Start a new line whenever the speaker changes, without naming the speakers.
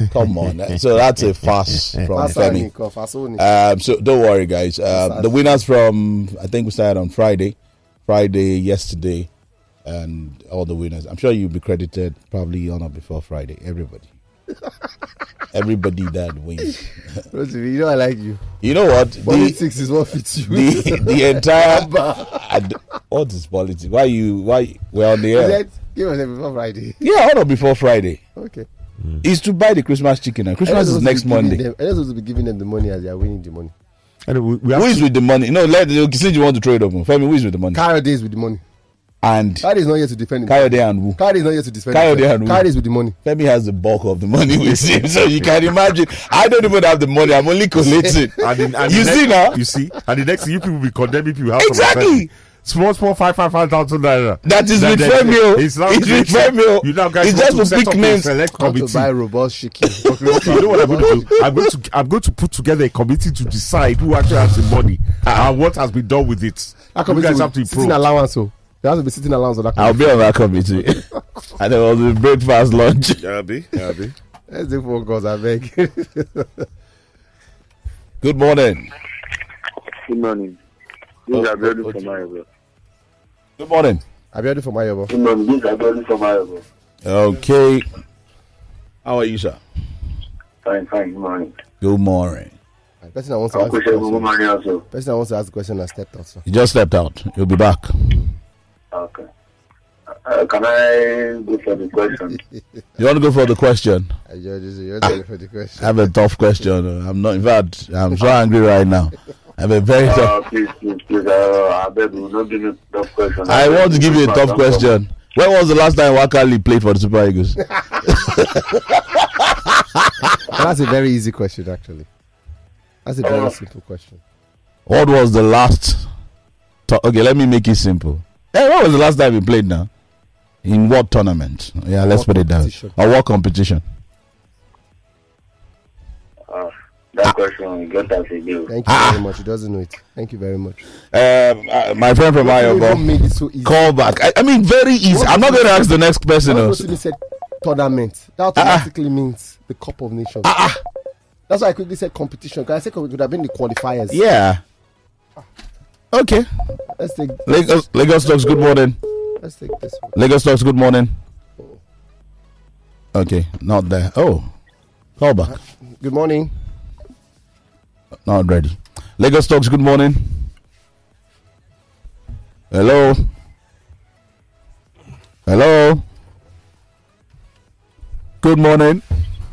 Come on. eh? So that's a fast from
That's how
Femi.
it go. That's how it go.
Um, so don't worry, guys. Uh, the winners from I think we started on Friday, Friday yesterday, and all the winners. I'm sure you'll be credited probably on or before Friday. Everybody, everybody that wins.
Rotem, you know I like you.
You know what? The,
Politics is what fits you.
the, the entire ad- what is politics? Why you why we're on the
Is
air?
that- Give us a before Friday.
Yeah, on or before Friday
Okay.
is to buy the Christmas chicken.
I
And
just
Christmas is
want to
next
be giving
Monday.
Them, I just want to be giving them the money as they are winning the money.
Anyway, we- we
Who
have
is with the money? No, let since you want to trade up, Femi, who is with the money?
Carry days with the money.
And
Carry is not here to defend him.
Kayode and Wu.
Carry is not here to defend
Kayode
himself.
and who?
Carry is with the money.
Femi has the bulk of the money with him, so you can imagine. I don't even have the money. I'm only collating.
and the- and
You
the
see
next-
now?
You see, and the next thing you people will be condemning people. How
Exactly.
Small, small, five, five, five thousand naira.
That is with
then-
Femi, oh.
It's, now
It's with Femi, oh.
You now guys
It's
want
just to
set
pick
up a
names.
Select
How to
committee.
buy robust chicken.
Okay, you know what I'm going to do? I'm going to I'm going to put together a committee to decide who actually has the money
Ah.
and what has been done with it.
That
You
committee
guys
will-
have to
sitting
improve.
allowance, so there has to be sitting allowance on that.
I'll be on that committee. and then I'll do breakfast, lunch.
Yeah, be, yeah, be.
Let's do phone calls, I beg.
Good morning.
Good morning. This is
Oh,
Abiodun
oh,
from
Jim.
Ayobo.
Good morning.
I'll be ready for my yobo.
Good morning. This is Abiodun from Ayobo.
Okay. How are you, sir?
Fine, fine. Good morning.
Good morning.
Person that wants to ask
Uncle
a
Shebu, good
question.
morning also.
Person that wants to ask a question has stepped out. So.
You just stepped out. You'll be back.
Okay. Uh, can I go for the question?
You want to go for the question?
I judge you, so you're ready for the
I
question.
Ah. have a tough question. I'm not. In fact, I'm so angry right now. I have a very tough.
Uh, please, please, please. Uh, I beg you, don't give me tough question.
I want to give you a tough question. When was the last time Wakali played for the Super Eagles?
That's a very easy question, actually. That's a very simple question.
What was the last? tou- okay, let me make it simple. Hey, what was the last time you played now? In what tournament? Yeah, let's
What
put it down.
competition?
Or what competition?
Uh, that question, get us a deal.
Thank you very much. He doesn't know it. Thank you very much.
Um, uh, my friend from
You don't
Ayobo.
make it so easy.
Call back. I, I mean, very easy. I'm not going to ask the next person.
When
oh.
Rotimi said tournament,
Ah,
that automatically means the Cup of Nations.
ah,
That's why I quickly said competition. Because I said it could have been the qualifiers.
Yeah. Okay.
Let's take,
Lagos, Lagos Talks, good morning.
let's take this one.
Lagos Talks, good morning. Okay, not there. Oh, call back.
Good morning.
Not ready. Lagos Talks, good morning. Hello. Hello. Good morning.